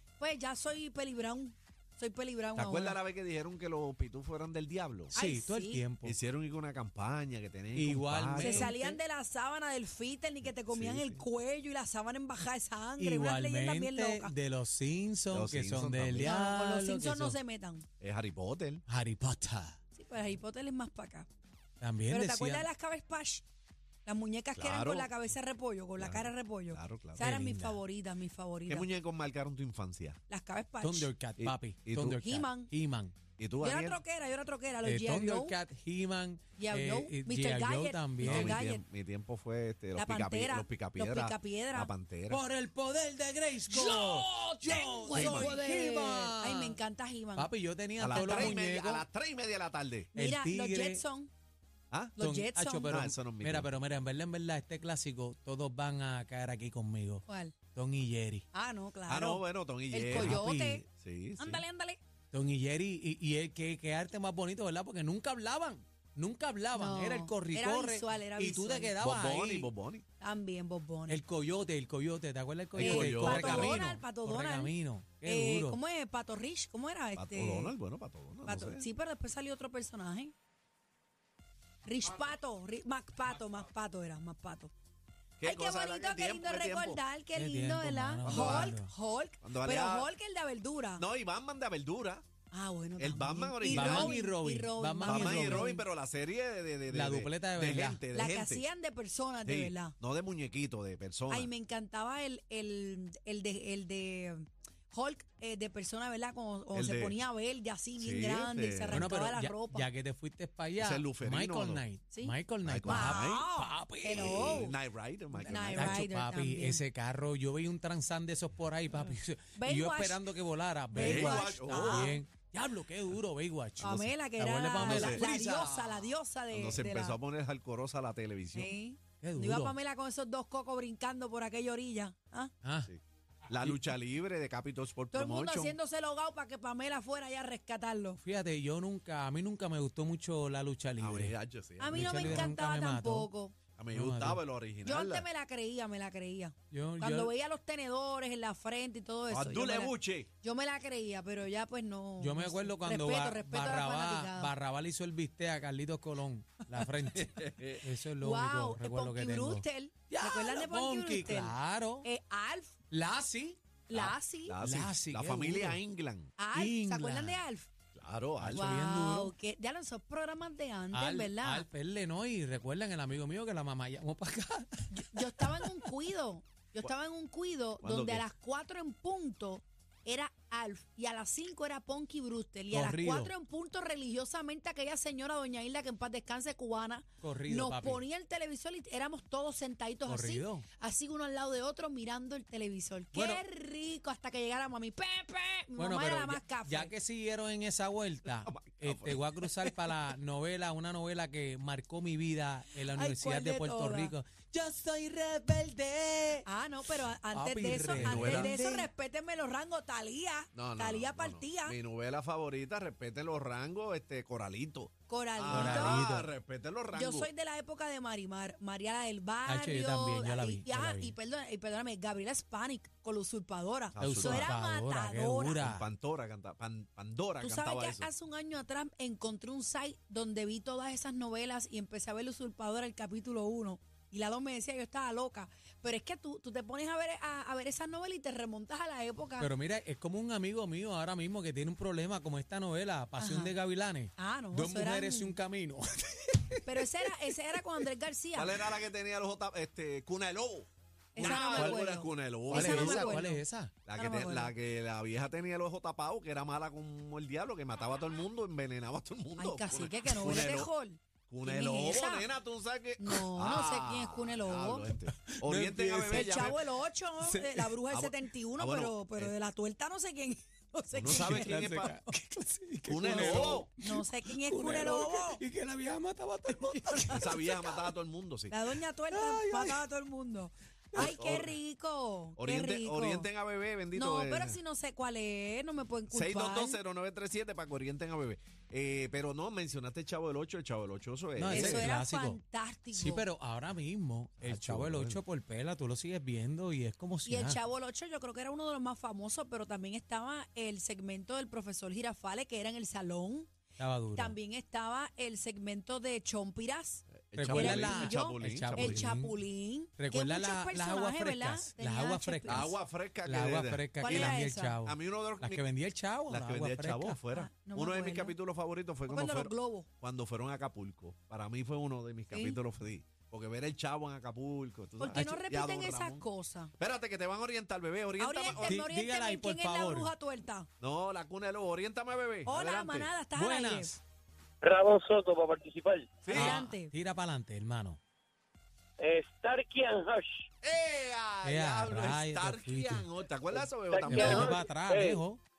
Pues ya soy Peli Brown. Soy Peli Brown ¿Te acuerdas ahora. la vez que dijeron que los pitufos eran del diablo? Sí, Ay, todo sí. el tiempo. Hicieron Hicieron una campaña que tenían Igualmente. Se Gente. salían de la sábana del fitter ni que te comían Sí, el sí. cuello y la sábana en baja de sangre. Una leyenda bien Igualmente loca. de los Simpsons, Los que son Simpsons del también. No, no, diablo. con los que Simpsons no son- se metan. Es Harry Potter. Harry Potter. Sí, pero Harry Potter es más para acá. También Pero ¿te decían- acuerdas de las cabezpash? Las muñecas que eran Claro. con la cabeza de repollo, con la cara de repollo. claro, claro. Esas Qué eran mis linda. favoritas, mis ¿Qué favoritas. muñecos marcaron tu infancia? Las cabezpash. Thundercat, ¿Y- papi. y tú? Thundercat. He-Man. He-Man. ¿Y tú, Yo era Daniel? troquera, yo era troquera. Los Eh, G.I. Joe, Thundercat, He-Man. G.I. Joe, eh, Mr. G.I. Joe Gadget, Mr. No, mi, también. Gadget. tiempo, mi tiempo fue este, los, La picapi- pantera, los picapiedra, los picapiedra. La pantera. Por el poder de Grayskull. Yo Yo tengo el soy poder. He-Man. Ay, me encanta He-Man. Papi, yo tenía a, las todos los tres y media, a muñecos. las tres y media de la tarde. el Mira, los tigre. Jetson. ¿Ah? Los Son- Jetson. Acho, pero, Ah, eso no es mi mira, tiempo. pero mira, en verdad, en verdad, este clásico, todos van a caer aquí conmigo. ¿Cuál? Don y Jerry. Ah, no, claro. Ah, no, bueno, Tom y El Jerry. coyote. Papi, Sí, sí. Ándale, ándale. Don y Jerry, y, y el que, que arte más bonito, ¿verdad? Porque nunca hablaban. Nunca hablaban. No, era el corricorre. era visual, era Y tú te visual. quedabas Bob ahí. Bunny, Bob Bunny. También Bob Bunny. El coyote, el coyote, ¿te acuerdas del El coyote? coyote. Corre Pato camino, Donald, Pato corre Donald. camino. Qué Eh, duro. ¿Cómo es? Pato Rich, ¿cómo era? Este, Pato Donald, bueno, Pato Donald. Pato- no sé. Sí, pero después salió otro personaje. Rich Pato, Ri- Mac Pato, Mac Pato era, Mac Pato. ¿Qué Ay, qué cosa era bonito, qué aquel lindo tiempo, qué tiempo? recordar, qué Qué lindo, tiempo, ¿verdad? mano. Hulk, Cuando- Hulk, cuando pero valía- Hulk el de verdura. No, y Batman de verdura. Ah, bueno, El también. Batman original. Batman y Robin, Batman Batman y Robin. Robin, pero la serie de... de, de- La dupleta de verdad. gente, de La que gente. hacían de personas, Sí, de verdad. No de muñequito, de persona. Ay, me encantaba el, el, el de, el de Hulk eh, de persona, ¿verdad? Cuando, cuando El se de- ponía verde, así, bien Sí, grande, y este- se Bueno, arrancaba pero la ya, ropa. ya que te fuiste para allá, Es el luferino, Michael ¿no? Knight. Sí. Michael Knight. Michael papi, Wow. papi. Hello. Eh, Night Rider, Michael Knight Knight. Tacho, Oh. Rider papi, también. ese carro, yo veía un transán de esos por ahí, papi. y yo Baywatch. esperando que volara. Baywatch, Baywatch. oh. También. Diablo, qué duro, Baywatch. Pamela, que ¿Te era acuerdas la, de Pamela? la- la Frisa. diosa, la diosa de. Cuando se de empezó la- a poner jalcorosa la televisión. Sí. Qué No iba duro. Pamela con esos dos cocos brincando por aquella orilla. ¿ah? Ah, Sí. La lucha libre de Capitol Sport Todo el mundo Promotion. haciéndose logado para que Pamela fuera allá a rescatarlo. Fíjate, yo nunca, a mí nunca me gustó mucho la lucha Ah, libre. mira, yo sí. A mí no Lucha me libre nunca encantaba me mató. tampoco. A mí me No, gustaba Mateo. el original. Yo antes me la creía, me la creía. Yo- Cuando yo- veía los tenedores en la frente y todo eso. yo Abdul me la- Ebuche. Yo me la creía, pero ya pues no. Yo no me sé. acuerdo cuando respeto, Ba- respeto a la Barrabá, fanaticada. Barrabá le hizo el bistec a Carlitos Colón, la frente. Eso es lo Wow, único recuerdo que Punky tengo. Brewster. ¿Te Ya, acuerdas la de Punky Punky, Brewster? claro. Eh, Alf, Lassie. Lassie. La, Lassie, la qué familia duro. England. Alf, ¿se Ingla. acuerdan de Alf? Claro, Alf. Wow. bien duro. que ya lanzó programas de antes, Al, ¿verdad? Al Perle, ¿no? Y recuerdan el amigo mío que la mamá llamó para acá. Yo estaba en un cuido, yo estaba en un cuido ¿Cuándo donde a qué? las 4 en punto era Alf y a las 5 era Ponky Brewster y Corrido. a las 4 en punto religiosamente aquella señora doña Hilda que en paz descanse cubana Corrido, nos papi. ponía el televisor y éramos todos sentaditos Corrido. así, así uno al lado de otro mirando el televisor. Bueno. Qué rico hasta que llegara mami Pepe, mi Bueno, mamá pero era la más ya, café. ya que siguieron en esa vuelta, La más este, cafre. voy a cruzar para la novela, una novela que marcó mi vida en la Ay, Universidad ¿cuál de de Puerto todas? Rico. Yo soy rebelde. Ah, no, pero a- antes Papi, de eso, re- antes de novela. eso, respétenme los rangos, Talía. No, no, no, Talía no, no. partía. Mi novela favorita, respeten los rangos, este, Coralito. Coralito. Ah, respeten los rangos. Yo soy de la época de Marimar, Mariana del Barrio. Ah, che, yo también, yo la vi, Y, yo la ajá, vi. y perdona- y perdóname, Gabriela Spanik con la usurpadora. La Eso era usurpadora, qué matadora. dura. Con Pandora canta- Pan- Pandora Tú sabes cantaba que eso. hace un año atrás encontré un site donde vi todas esas novelas y empecé a ver La Usurpadora, el capítulo 1. Y Lalo me decía, yo estaba loca. Pero es que tú, tú te pones a ver, a, a ver esas novelas y te remontas a la época. Pero mira, es como un amigo mío ahora mismo que tiene un problema como esta novela, Pasión Ajá. de Gavilanes. Ah, no, Dos eso era mujeres un- y un camino. Pero ese era, ese era con Andrés García. ¿Cuál era la que tenía los J, este, Cuna de Lobo? Esa Nah, no me ¿cuál acuerdo. era Cuna de Lobo? ¿Cuál Esa es no me esa? acuerdo. ¿Cuál es esa? La que, Esa no me te- acuerdo. la que la vieja tenía el ojo tapado, que era mala como el diablo, que mataba a todo el mundo, envenenaba a todo el mundo. Ay, cacique, que no Cuna huele de Lobo. mejor. Cuna de ¿Quién es Lobo, esa? nena, tú sabes que... Ah, No, no sé quién es Cuna de Lobo. diablo, este. Orienten a empieces. bebé, El ya chavo me- el 8, Sí. la bruja el Ah, bu- 71, ah, bueno, pero, pero eh. de la tuerta no sé quién. No sé No quién. sabe es. quién es pa- Cuna de culero. Lobo. No sé quién es Culero, Cune Lobo. Y que la vieja mataba a todo el mundo. Esa vieja mataba a todo el mundo, sí. La doña tuerta Ay, ay. mataba a todo el mundo. Ay, qué Pues, Or- rico. qué Orienten, rico. orienten a bebé, bendito. no, eh, pero si no sé cuál es, no me pueden culpar. 6220937 para que orienten a bebé. Eh, pero no, mencionaste el Chavo del 8, el Chavo del 8, eso es. No, Eso ese- era clásico. fantástico. Sí, pero ahora mismo, el Ah, chavo el chulo, 8 por pela, tú lo sigues viendo y es como si. Y el nada. Chavo el 8 yo creo que era uno de los más famosos, pero también estaba el segmento del profesor Girafales, que era en el salón. estaba duro. También estaba el segmento de Chompiras, el ¿Recuerdas Chapulín, la- el Chapulín, el Chapulín. el Chapulín. que Recuerda muchos la- las aguas personajes, ¿verdad? frescas. Tenían Las aguas Chapulín. frescas. Agua fresca. La que agua de- fresca ¿Cuál que era vendía el esa? chavo. A mí uno de los Las ni- que vendía el chavo. las la que agua vendía el chavo fresca. afuera. Ah, no me uno de mis acuerdo. capítulos favoritos fue Me cuando acuerdo de los fueron, globos. cuando fueron a Acapulco. Para mí fue uno de mis capítulos sí, Porque ver el chavo en Acapulco. tú ¿Por sabes, qué no y a repiten don esas Ramón. cosas? Espérate, que te van a orientar, bebé. Oriéntame. Oriéntame, Dí- dígala oriéntame. ahí, por ¿Quién es la favor. bruja tuerta? No, la cuna de lobo. Oriéntame, bebé. Hola, Adelante. manada, estás al aire. Buenas. Ramón Soto para participar. Sí. Adelante. Tira para adelante, hermano. Starkey and Hush. ¡Ea! Ea, ¡Eh, diablo, rayos, Starkey te fuiste. and Hutch. ¿Te acuerdas de eso, bebé? Starkey Mira, Ajá. que También. para atrás, Ey. hijo.